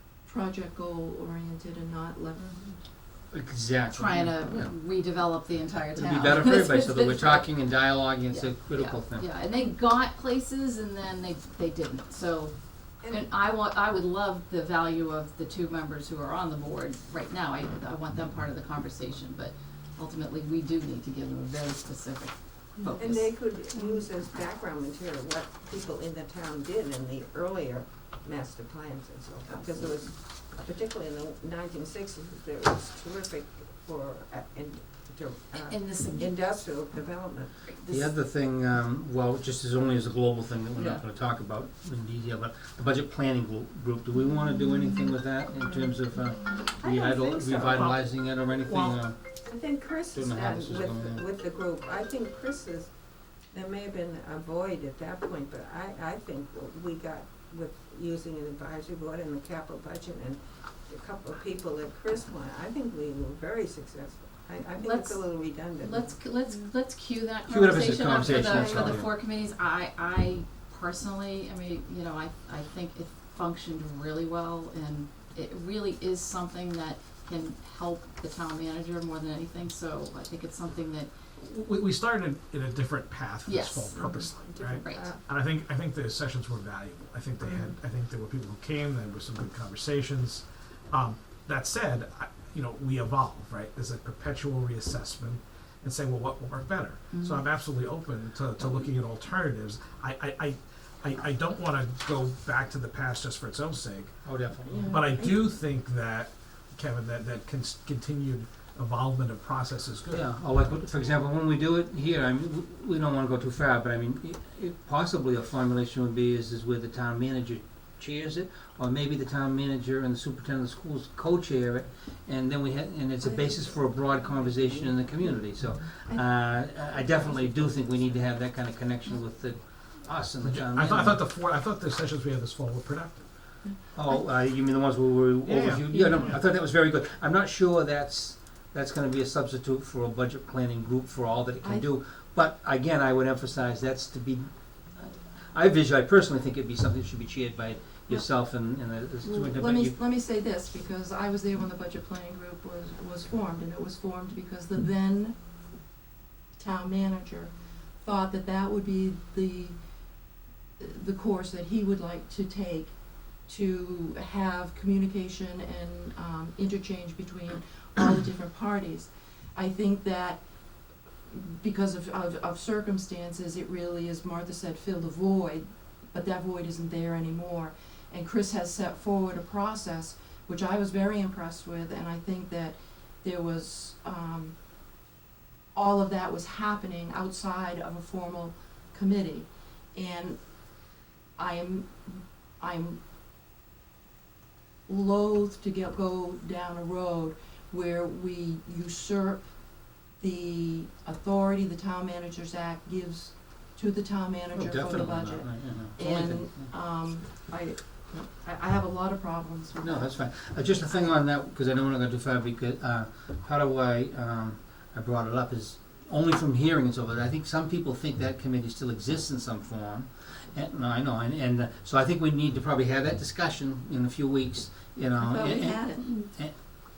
project goal oriented and not left Exactly. trying to Yeah. redevelop the entire town. It'd be better for everybody, so that we're It's been- talking and dialoguing, it's a critical yeah, thing. Yeah, and they got places and then they, they didn't, so, and I want, I would love the value of the two members who are on the board right now, I, I want them part of the conversation, but ultimately, we do need to give them a very specific and they focus. could use as background material what people in the town did in the earlier master plans and so forth. Because there was, particularly in the nineteen sixties, there was terrific for, uh, in, to, uh, And this, industrial development. The this, other thing, um, well, just as only as a global thing that we're Yeah. not gonna talk about in detail, but the budget planning glo- group, do we wanna do anything with that in terms of, uh, I don't reidol- think so. revitalizing it or anything, Well, uh, I think Chris is Don't know how done this is with, going. with the group, I think Chris is, there may have been a void at that point, but I, I think what we got with using an advisory board and the capital budget and a couple of people that Chris wanted, I think we were very successful. I, I think it's Let's- a little redundant. let's, let's, let's cue that Cue it up as conversation up for a the, conversation, that's for the all, yeah. four committees, I, I personally, I mean, you know, I, I think it functioned really well, and it really is something that can help the town manager more than anything, so I think it's something that, we, we started in a different path for Yes. this fall purposely, right? right, Uh, And I think I think the sessions were valuable. I think they had. I think there were people who came. There were some good conversations. Um, that said, I, you know, we evolve, right? There's a perpetual reassessment and saying, well, what will work better? So I'm absolutely open to, to looking at alternatives. I I, I, I, I don't want to go back to the past just for its own sake. oh, definitely. But I do think that, Kevin, that, that cons- continued evolvement of process is good. Yeah, or like, for example, when we do it here, I mean, w- we don't wanna go too far, but I mean, i- i possibly a formulation would be is, is where the town manager chairs it, or maybe the town manager and the superintendent of schools co-chair it, and then we ha- and it's a basis for a broad conversation in the community, so, uh, I- I definitely do think we need to have that kind of connection with the, us and the town I manager. thought, I thought the four, I thought the sessions we had this fall were productive. Oh, uh, you mean the ones where we Yeah, yeah. overviewed, yeah, no, I thought that was very good, I'm not sure that's, that's gonna be a substitute for a budget planning group for all that it I- can do. But again, I would emphasize that's to be, I visually, I personally think it'd be something that should be chaired by yourself and, and the- the Well, superintendent. Let me, You- let me say this, because I was there when the budget planning group was, was formed, and it was formed because the then town manager thought that that would be the, the course that he would like to take to have communication and, um, interchange between all the different parties. I think that because of, of, of circumstances, it really, as Martha said, filled a void, but that void isn't there anymore and Chris has set forward a process which I was very impressed with, and I think that there was um, all of that was happening outside of a formal committee, and I am I'm loath to get go down a road where we usurp the authority the town managers act gives to the town manager for the Definitely not, budget. right, yeah, no. It's only And, thing- um, I, I I have a lot of problems with No, that. that's fine. Uh, just a thing on that, because I don't wanna go too far, because, uh, how do I, um, I brought it up is only from hearing and so forth, I think some people think that committee still exists in some form. And, no, I know, and, and, uh, so I think we need to probably have that discussion in a few weeks, you know. I thought we and- and- had it.